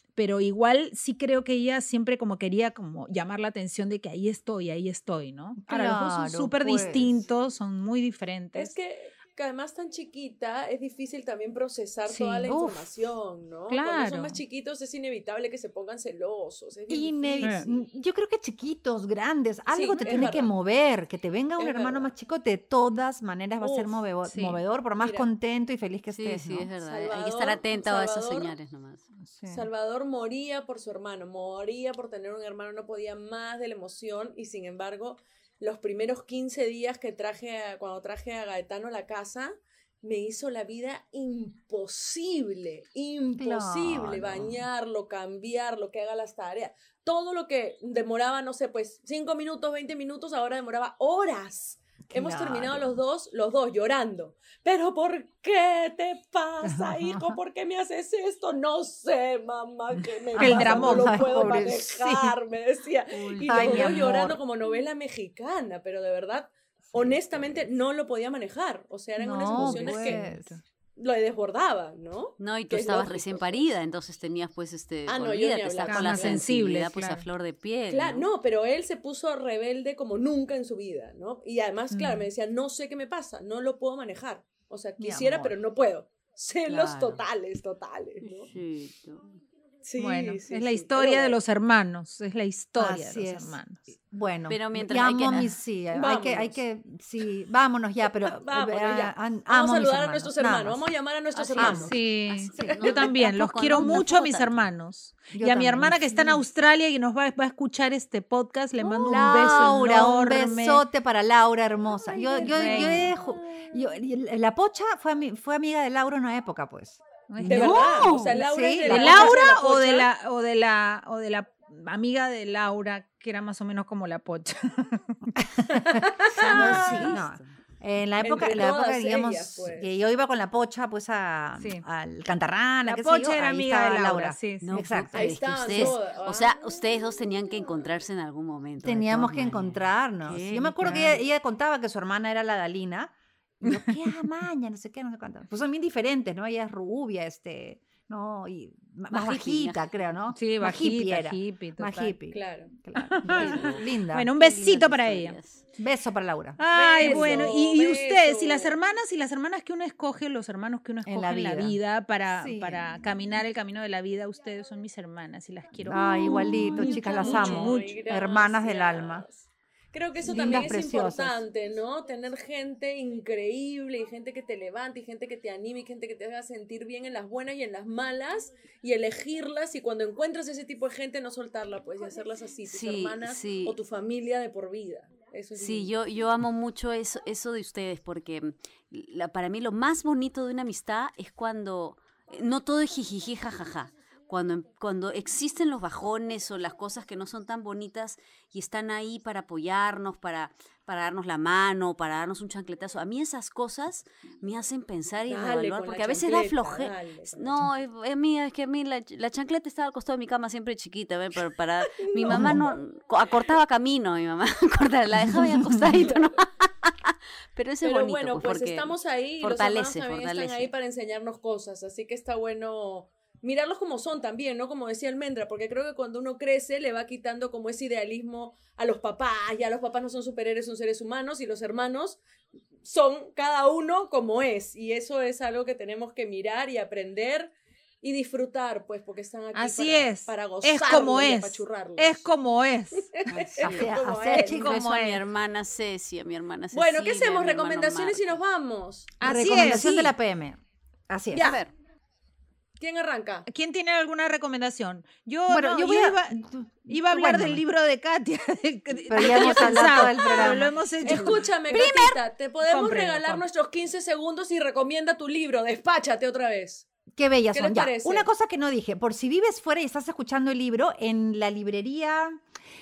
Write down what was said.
pero igual sí creo que ella siempre como quería como llamar la atención de que ahí estoy, ahí estoy, ¿no? Ahora, los dos son súper pues. distintos, son muy diferentes. Es que, que además tan chiquita es difícil también procesar Sí. toda la Uf. información, ¿no? Cuando Claro. son más chiquitos es inevitable que se pongan celosos. Es Inevi-. Mm, Yo creo que chiquitos, grandes, algo te tiene que mover, que te venga un Es hermano verdad. más chico, de todas maneras va a ser movedor, sí. movedor, por más Mira. contento y feliz que Sí, estés. sí, ¿no? es verdad. Hay que estar Salvador- atenta a esas Salvador- señales nomás. Sí. Salvador moría por su hermano, moría por tener un hermano, no podía más de la emoción y sin embargo, los primeros 15 días que traje, a- cuando traje a Gaetano a la casa, me hizo la vida imposible, imposible, Claro. bañarlo, cambiarlo, que haga las tareas. Todo lo que demoraba, no sé, pues 5 minutos, 20 minutos, ahora demoraba horas. Hemos terminado los dos, los dos llorando. Pero ¿por qué te pasa, hijo? ¿Por qué me haces esto? No sé, mamá, que me El pasa, dramón. no lo puedo pobrecito. manejar, me decía. Y Ay, dos llorando como novela mexicana, pero de verdad, honestamente, no lo podía manejar. O sea, eran unas emociones que pues. Lo desbordaban, ¿no? No, y tú estabas recién parida, entonces tenías pues este, Ah, no, olvídate, estás Claro, con la sensibilidad pues a claro. flor de piel. Claro, ¿no? no, pero él se puso rebelde como nunca en su vida, ¿no? Y además, claro, Mm. me decía, no sé qué me pasa, no lo puedo manejar. O sea, quisiera, pero no puedo. Celos Claro. totales, totales, ¿no? Sí. Sí, bueno, sí, es la sí, historia pero de los hermanos, es la historia Así de los es. hermanos. Bueno, Pero mientras hay que- amo a mis- sí, hay que, hay Vámonos. que, sí, vámonos ya, pero Vámonos, eh, ya. Vamos amo a saludar a nuestros hermanos, vamos a llamar a nuestros Así hermanos. Sí, Así, yo también, los quiero mucho a mis hermanos. Yo y a mi hermana que está en. Australia y nos va, va a escuchar este podcast, le mando un beso Laura, un enorme. besote para Laura hermosa. Ay, yo, yo, yo, yo- la pocha fue, fue amiga de Laura en una época, pues. De no. verdad, o sea, Laura Sí, es ¿De la Laura pocha o de la o de la o de la amiga de Laura que era más o menos como la pocha? Ah, sí, no. En la época, en la época digamos, ellas, pues. que yo iba con la pocha, pues, a, Sí. al Cantarrana, La qué sé yo, pocha era ahí amiga de Laura, sí, sí. No, Exacto. puedo Ahí creer, es que estaban ustedes, todas, o sea, ah. ustedes dos tenían que encontrarse en algún momento. Teníamos que maneras. encontrarnos. Qué Yo me acuerdo que ella contaba que su hermana era la Dalina. Y yo, qué amaña, no sé qué, no sé cuánto. Pues son bien diferentes, ¿no? Ella es rubia, este, no, y más, Más bajita, creo, ¿no? Sí, Más bajita, Más hippie. Claro. Claro. Linda. Bueno, un besito para ella. Beso para Laura. Ay, Beso, bueno, y, y ustedes, y las hermanas, y las hermanas que uno escoge, los hermanos que uno escoge En en la vida. para, Sí. para caminar el camino de la vida, ustedes son mis hermanas y las quiero. Ay, igualito, chicas, las amo. mucho. Hermanas del alma. Creo que eso Lindas, también es preciosas. importante, ¿no? Tener gente increíble y gente que te levante y gente que te anime y gente que te haga sentir bien en las buenas y en las malas y elegirlas y cuando encuentras ese tipo de gente no soltarla, pues, y hacerlas así, tus Sí, hermanas sí. o tu familia de por vida. Eso es Sí, lindo. yo, yo amo mucho eso, eso de ustedes, porque la- para mí lo más bonito de una amistad es cuando eh, no todo es jijiji, jajaja. Cuando, em- cuando existen los bajones o las cosas que no son tan bonitas y están ahí para apoyarnos, para, para darnos la mano, para darnos un chancletazo. A mí esas cosas me hacen pensar y la porque a veces da flojera. No, es, es mí, es que a mí la, la chancleta estaba al costado de mi cama siempre chiquita. Para, para- mi mamá no co- acortaba camino, mi mamá cortaba, la dejaba ahí acostadito, ¿no? Pero eso es Pero bonito, bueno, pues, pues porque estamos ahí fortalece, los también están fortalece. ahí para enseñarnos cosas, así que está bueno mirarlos como son también, ¿no? Como decía Almendra, porque creo que cuando uno crece le va quitando como ese idealismo a los papás, ya los papás no son superhéroes, son seres humanos y los hermanos son cada uno como es y eso es algo que tenemos que mirar y aprender y disfrutar, pues, porque están aquí Así para, es. para Es gozarlo como y es. apachurrarlos. Es como es. Sí. Así- como es. es, Un chicos. beso a mi es. hermana Ceci, a mi hermana Ceci. Bueno, ¿qué hacemos? ¿Recomendaciones y nos vamos? Así Recomendación es. de la PM. Así es. Ya. A ver, ¿Quién arranca? ¿Quién tiene alguna recomendación? Yo, Bueno, no, yo voy yo a- iba, iba a hablar del libro de Katia. Pero ya hemos hablado todo el programa. Lo hemos hecho. Escúchame, Catita, te podemos regalar nuestros 15 segundos y recomienda tu libro. Despáchate otra vez. Qué bellas ¿Qué son. Ya, una cosa que no dije, por si vives fuera y estás escuchando el libro, en la librería,